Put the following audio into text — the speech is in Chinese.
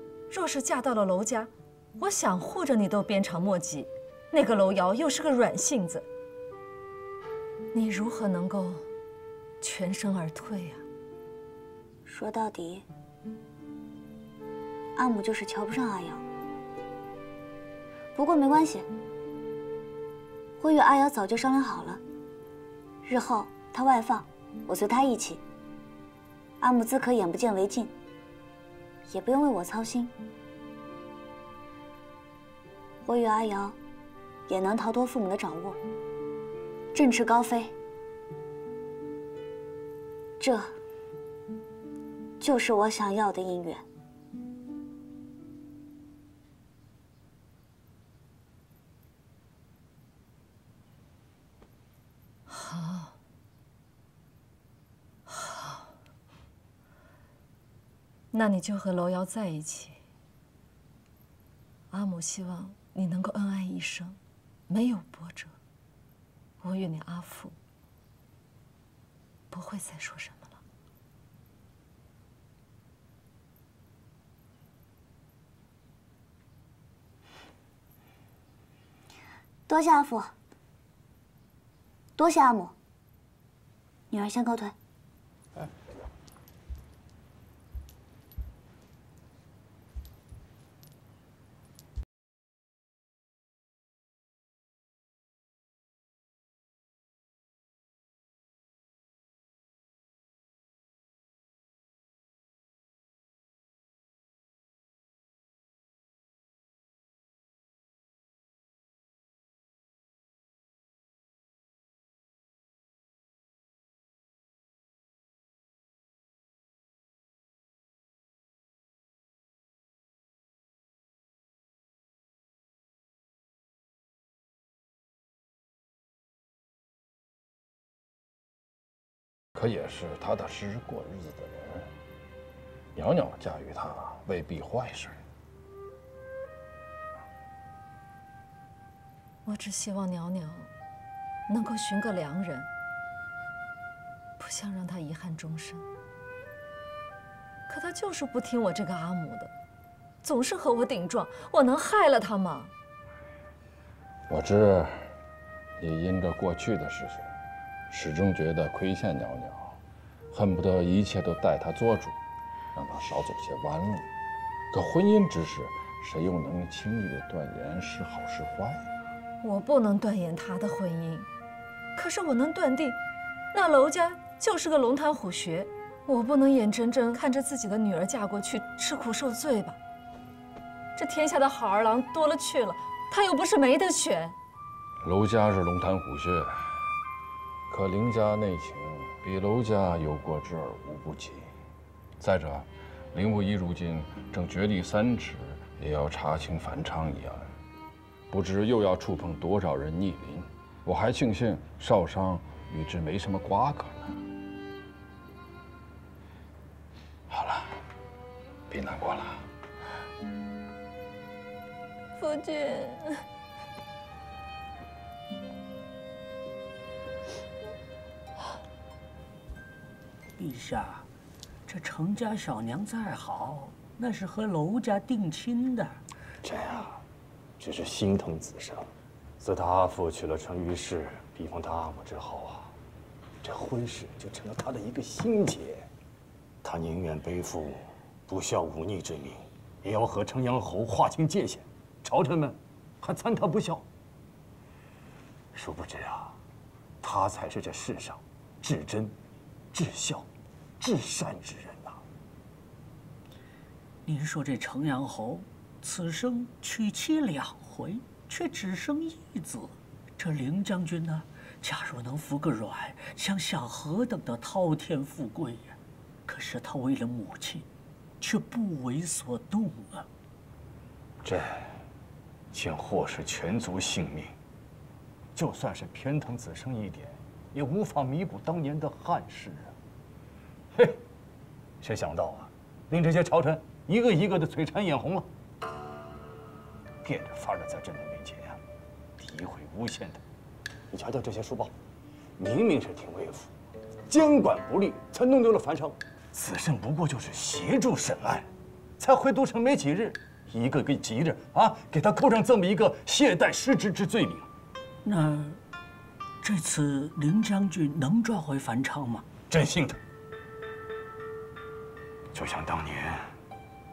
若是嫁到了娄家，我想护着你都鞭长莫及。那个娄瑶又是个软性子。你如何能够全身而退呀？说到底，阿母就是瞧不上阿瑶。不过没关系，我与阿瑶早就商量好了，日后她外放，我随她一起。阿母自可眼不见为净，也不用为我操心。我与阿瑶也能逃脱父母的掌握。振翅高飞。这，就是我想要的姻缘。好，好，那你就和楼瑶在一起。阿母希望你能够恩爱一生，没有波折。我与你阿父不会再说什么了。多谢阿父，多谢阿母。女儿先告退。我也是踏踏实实过日子的人。袅袅嫁与他未必坏事。我只希望袅袅能够寻个良人，不想让他遗憾终生。可他就是不听我这个阿母的，总是和我顶撞，我能害了他吗？我知，你因着过去的事情，始终觉得亏欠袅袅，恨不得一切都代他做主，让他少走些弯路。可婚姻之事，谁又能轻易的断言是好是坏？我不能断言他的婚姻，可是我能断定，那娄家就是个龙潭虎穴。我不能眼睁睁看着自己的女儿嫁过去吃苦受罪吧？这天下的好儿郎多了去了，他又不是没得选。娄家是龙潭虎穴，可林家内情比娄家有过之而无不及。再者，林无一如今正掘地三尺，也要查清樊昌一案，不知又要触碰多少人逆鳞。我还庆幸少商与之没什么瓜葛呢。好了，别难过了。夫君，陛下，这程家小娘再好，那是和娄家定亲的。朕啊，只是心疼子生。自他阿父娶了程于氏，逼封他阿母之后啊，这婚事就成了他的一个心结。他宁愿背负不孝忤逆之名，也要和程阳侯划清界限。朝臣们还参他不孝。殊不知啊，他才是这世上至真、至孝、至善之人呐。您说这城阳侯此生娶妻两回，却只生一子，这凌将军呢？假若能服个软，想享何等的滔天富贵呀！可是他为了母亲，却不为所动啊！朕竟祸失全族性命，就算是偏疼子生一点，也无法弥补当年的憾事啊！嘿，谁想到啊，令这些朝臣一个一个的嘴馋眼红了，变着法的在朕的面前呀，诋毁诬陷他。你瞧瞧这些书报，明明是廷尉府监管不力，才弄丢了樊昌。子胜不过就是协助审案，才回都城没几日，一个个急着啊，给他扣上这么一个懈怠失职之罪名。那这次林将军能抓回樊昌吗？朕信他，就像当年